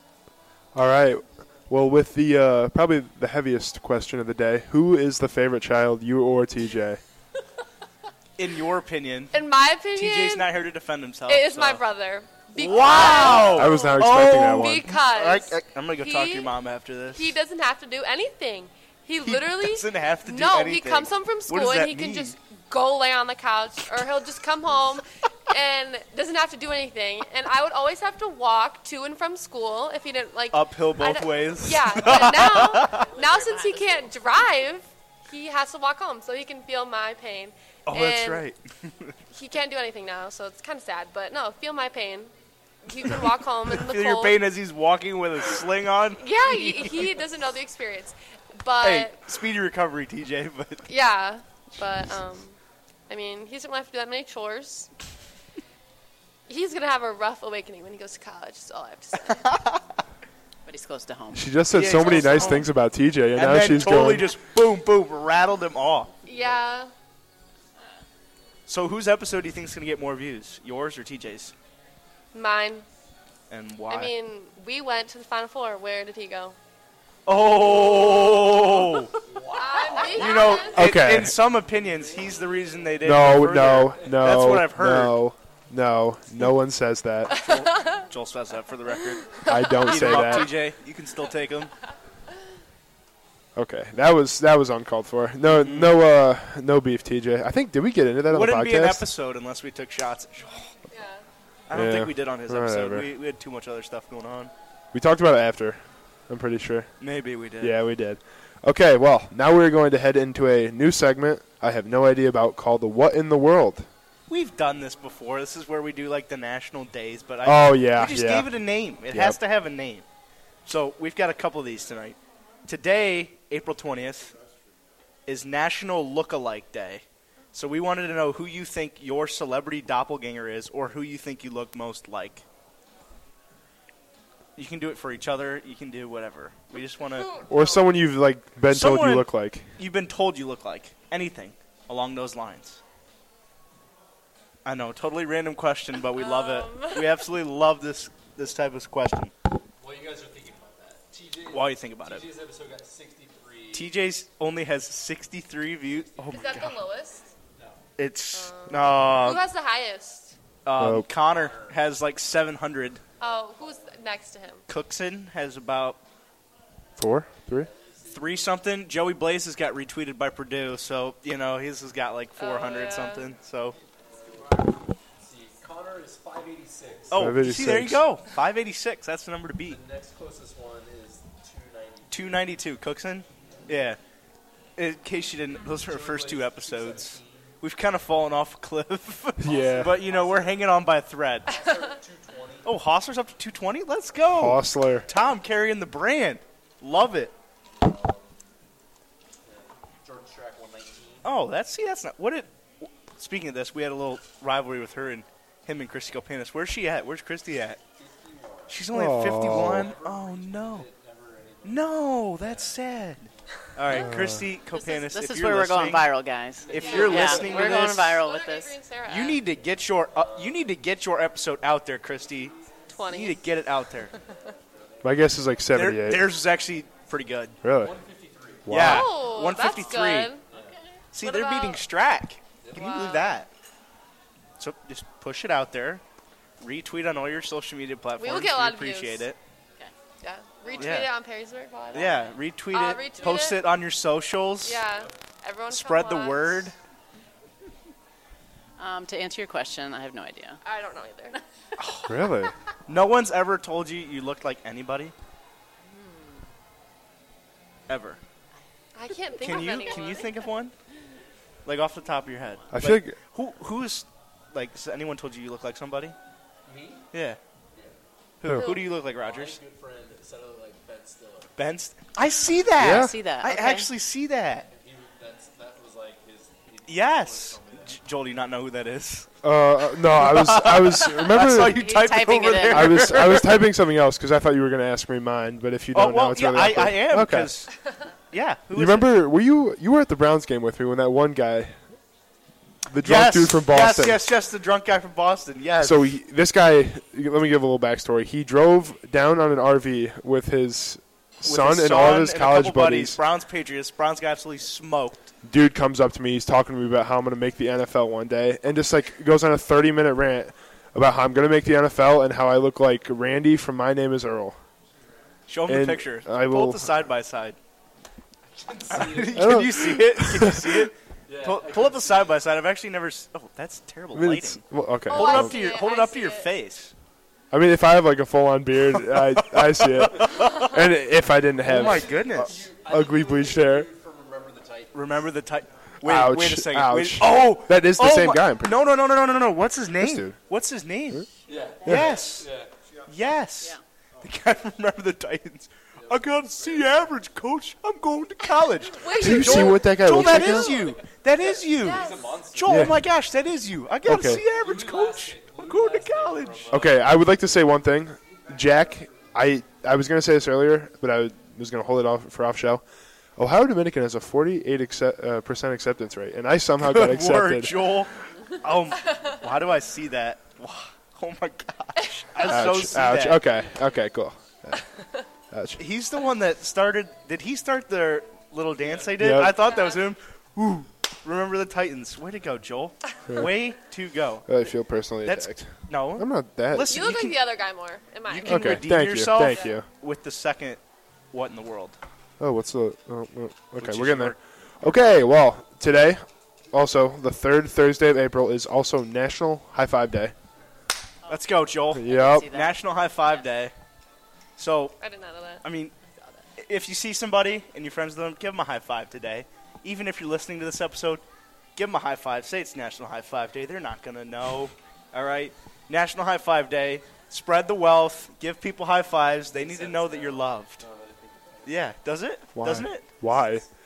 All right. Well, with the uh, probably the heaviest question of the day, who is the favorite child, you or TJ? In your opinion, In my opinion, TJ's not here to defend himself. it is my so- brother. Because Wow. I was not expecting oh, that one. Because All right, I, am gonna go talk to He- your mom after this. He doesn't have to do anything. He, He literally doesn't have to do no. He anything. comes home from What school does and that he can mean? just go lay on the couch, or he'll just come home and doesn't have to do anything. And I would always have to walk to and from school if he didn't like Uphill I both d- ways. Yeah, but now now since he can't drive, he has to walk home, so he can feel my pain. Oh, that's And right. He can't do anything now, so it's kind of sad. But no, feel my pain. He can walk home in the Feel cold. your pain as he's walking with a sling on. Yeah, he, he doesn't know the experience. But Hey, speedy recovery, TJ. But yeah, but um, I mean, he doesn't have to do that many chores. He's gonna have a rough awakening when he goes to college. That's all I have to say. But he's close to home. She just said Yeah, so many it's also- nice things about TJ, and, and now then she's totally going. just boom, boom, rattled him off. yeah, So whose episode do you think is going to get more views, yours or TJ's, mine. and why? I mean, we went to the final four. Where did he go? oh, I'm being you know, honest. in- Okay. In, some opinions, he's the reason they didn't. no, go further. no, no. That's what I've heard. No, no, no one says that. Joel says that for the record. I don't Beat say him up, that. TJ. You can still take him. Okay, that was that was uncalled for. No, no, uh, no beef, TJ. I think did we get into that on Mm-hmm. Wouldn't the be an podcast? episode unless we took shots. at Joel. Yeah. I don't Yeah, think we did on his episode. whatever. We, we had too much other stuff going on. we talked about it after. I'm pretty sure. Maybe we did. Yeah, we did. Okay, well, now we're going to head into a new segment I have no idea about called the What in the World. We've done this before. This is where we do like the national days, but I Oh, yeah, we just yeah. gave it a name. It Yep. has to have a name. So we've got a couple of these tonight. today, April 20th, is National Lookalike Day. So we wanted to know who you think your celebrity doppelganger is or who you think you look most like. You can do it for each other. You can do whatever. We just want to. Or someone you've like been told Someone- you look like. You've been told you look like anything along those lines. I know, totally random question, but we love it. We absolutely love this this type of question. While you guys are thinking about that, TJ, While you think about it, TJ's episode got 63. TJ's only has 63 views. Oh Is my that god, the lowest? it's Who no. has the highest? Um, Oh. Connor has like 700. Oh, who's th- next to him? Cookson has about Four? Three? three something. Joey Blaze has got retweeted by Purdue, so you know his has got like 400 yeah. something. So Let's see, Connor is 586. oh, you see, there you 586. go, 586. That's the number to beat. The next closest one is 290. 292 Cookson. Yeah. In case you didn't, those are our first two episodes. We've kind of fallen off a cliff. Yeah. but you know we're hanging on by a thread. 220. Oh, Hostler's up to 220. Let's go. Hostler. Tom carrying the brand. Love it. Jordan Strack 119. Oh, that's see, that's not what it. Speaking of this, we had a little rivalry with her and him and Christy Gilpanis. Where's she at? Where's Christy at? She's only Oh. at 51. Oh no, no, that's sad. All right, Christy Copanis. This is, this if is you're where we're going listening- viral, guys. If you're Yeah, listening we're to going this, viral What with are this. Avery and Sarah You at? need to get your uh, you need to get your episode out there, Christy. You 20. need to get it out there. My guess is like Their- 78. Theirs is actually pretty good. really? Wow. Yeah, Oh, 153. That's good. See, What they're about- beating Strack. Can you Wow. believe that? So just push it out there. Retweet on all your social media platforms. get a lot of appreciate views. it. Yeah. Retweet Yeah. it on Perrysburg volleyball. Yeah, retweet Uh, it. retweet post it. it. on your socials. Yeah. Everyone. Spread come the watch. word. Um, to answer your question, I have no idea. I don't know either. Really? No one's ever told you you looked like anybody. Hmm. Ever. I can't think Can of you anyone. can you think of one? Like off the top of your head. I feel like who who's like has anyone told you you look like somebody? Me? Yeah. Who Who? who do you look like, Rogers? My good friend said I look like Ben Stiller. Ben. St- I see that. Yeah. I see that, I okay. actually see that. He, that's, that was like his. He, Yes. J- Joel, do you not know who that is? uh, no, I was I was remember I saw you He's type typing over it in. there. I was I was typing something else because I thought you were going to ask me mine, but if you oh don't well, know, it's yeah, really I, awkward. I am Okay. because yeah. Who You is it? remember? Were you you were at the Browns game with me when that one guy, the drunk Yes. dude from Boston? Yes, yes, yes. The drunk guy from Boston. Yes. So he, this guy, let me give a little backstory. He drove down on an RV with his With son his and all of son his and a college couple buddies. Browns Patriots. Browns got absolutely smoked. Dude comes up to me. He's talking to me about how I'm going to make the NFL one day, and just like goes on a 30 minute rant about how I'm going to make the NFL and how I look like Randy from My Name Is Earl. Show him the And picture. I Pull will- Oh. up the side by side. Can don't- you see it? Can you see it? yeah, Pull, I pull up the side by side. I've actually never. s- Oh, that's terrible I mean, it's- lighting. well, okay. Oh, Hold it I up to see your it, hold it I up to see your it. face. I mean, if I have like a full on beard, I I see it. And if I didn't have Oh goodness! ugly bleached hair, could- from Remember the Titan. Remember the type. Wait, Ouch, wait a second. Wait, ouch. oh, That is the oh same my- guy, I'm pretty- No, no, no, no, no, no, no. What's his name? dude. What's his name? Yeah. Yes, Yeah. yes. Yeah. The guy from Remember the Titans. I got C average, coach. I'm going to college. Wait, Do you see what that guy Joel, looks that like? is now? you. That is you. Yes. Joel, Yeah. oh my gosh, that is you. I got Okay. a C average, coach. I'm going to uh, college. Okay, I would like to say one thing, Jack. I I was gonna say this earlier, but I was gonna hold it off for off show. Ohio Dominican has a 48 accept, uh, percent acceptance rate, and I somehow got Good accepted. word, Joel. Um, why do I see that? Wow. Oh my gosh, I so ouch! see ouch! that. Okay, okay, cool. ouch! He's the one that started. Did he start the little dance they did? Yep. I thought that was him. Ooh, remember the Titans? Way to go, Joel. Way to go. I feel personally That's attacked. no. I'm not that. Listen, You look You like can- the other guy more. In my you opinion. can Okay, redeem thank you, yourself thank you. with the second. What in the world? Oh, what's the? Oh, oh, okay, is we're getting your- there. Okay, well, today, also the third Thursday of April is also National High Five Day. Let's go, Joel. Yep. see that. National High Five Day. So I did not know that. I mean, if you see somebody and you're friends with them, give them a high five today. Even if you're listening to this episode, give them a high five. Say it's National High Five Day. They're not going to know. All right? National High Five Day. Spread the wealth. Give people high fives. They need to know that you're loved. Yeah, does it? Why? Doesn't it? Why?